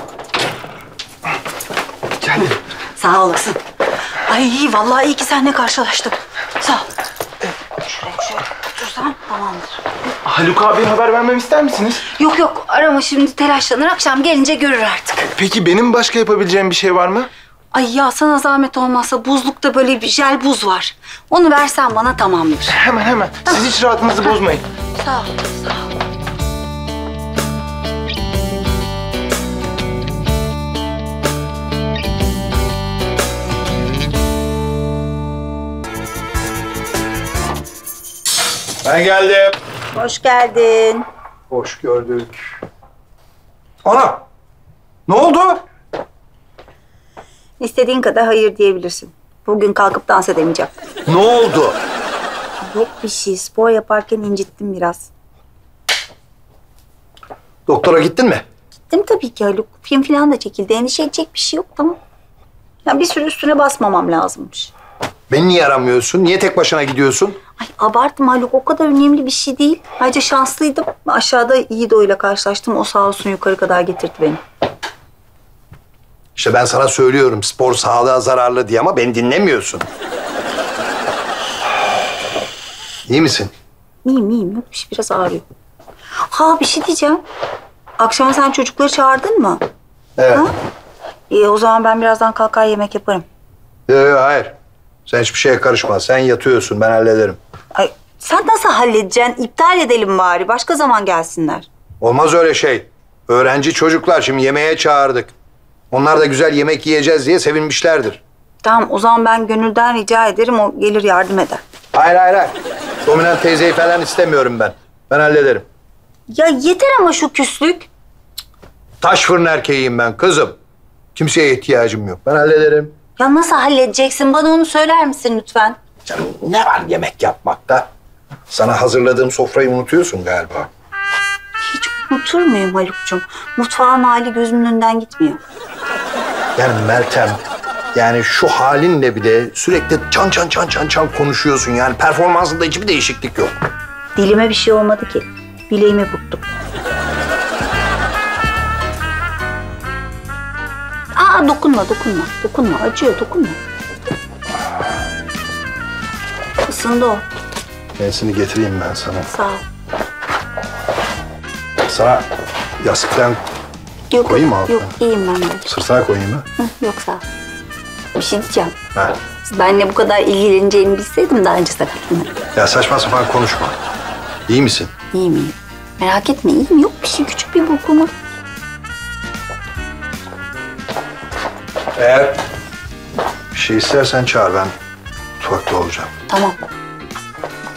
Gel. Sağ olasın. Ay vallahi iyi ki seninle karşılaştım. Sağ ol. Şuraya şöyle tamamdır. Haluk abiye haber vermemi ister misiniz? Yok yok arama şimdi telaşlanır. Akşam gelince görür artık. Peki benim başka yapabileceğim bir şey var mı? Ay ya sana zahmet olmazsa buzlukta böyle bir jel buz var. Onu versen bana tamamdır. Hemen hemen. Siz hiç rahatınızı bozmayın. Sağ ol. Sağ ol. Ben geldim. Hoş geldin. Hoş gördük. Ana! Ne oldu? İstediğin kadar hayır diyebilirsin. Bugün kalkıp dans edemeyeceğim. Ne oldu? Yok bir şey. Spor yaparken incittim biraz. Doktora gittin mi? Gittim tabii ki Haluk. Film falan da çekildi. Endişe edecek bir şey yok tamam. Ya bir sürü üstüne basmamam lazımmış. Beni niye aramıyorsun? Niye tek başına gidiyorsun? Ay abartma Haluk. O kadar önemli bir şey değil. Ayrıca şanslıydım. Aşağıda Yiğido ile karşılaştım. O sağ olsun yukarı kadar getirdi beni. İşte ben sana söylüyorum spor sağlığa zararlı diye ama beni dinlemiyorsun. İyi misin? İyiyim iyiyim. Yok bir şey biraz ağrıyor. Ha bir şey diyeceğim. Akşam sen çocukları çağırdın mı? Evet. Ha? İyi o zaman ben birazdan kalkar yemek yaparım. Yok yok hayır. Sen hiçbir şeye karışma. Sen yatıyorsun ben hallederim. Ay sen nasıl halledeceksin? İptal edelim bari. Başka zaman gelsinler. Olmaz öyle şey. Öğrenci çocuklar şimdi yemeğe çağırdık. Onlar da güzel yemek yiyeceğiz diye sevinmişlerdir. Tamam o zaman ben gönülden rica ederim. O gelir yardım eder. Hayır hayır hayır. Dominant teyzeyi falan istemiyorum ben. Ben hallederim. Ya yeter ama şu küslük. Taş fırın erkeğiyim ben kızım. Kimseye ihtiyacım yok. Ben hallederim. Ya nasıl halledeceksin? Bana onu söyler misin lütfen? Canım ne var yemek yapmakta? Sana hazırladığım sofrayı unutuyorsun galiba. Hiç unutur muyum Haluk'cum? Mutfağın hali gözümün önünden gitmiyor. Yani Meltem, yani şu halinle bile sürekli çan çan çan çan çan konuşuyorsun. Yani performansında hiçbir değişiklik yok. Dilime bir şey olmadı ki. Bileğimi burktum. Aa dokunma, dokunma. Dokunma, acıyor, dokunma. Isındı o. Yenisini getireyim ben sana. Sağ ol. Sana yastık falan Yok, Koyayım mı yok, altına? yok, iyiyim ben böyle. sırtına koyayım. Hı, yok sağ ol. Bir şey diyeceğim. ha. Benle bu kadar ilgileneceğini bilseydim daha önce sakatlanırdım. Ya saçma sapan konuşma. İyi misin? İyiyim iyiyim. Merak etme iyiyim. Yok bir şey küçük bir burkulma. Eğer bir şey istersen çağır ben mutfakta olacağım. Tamam.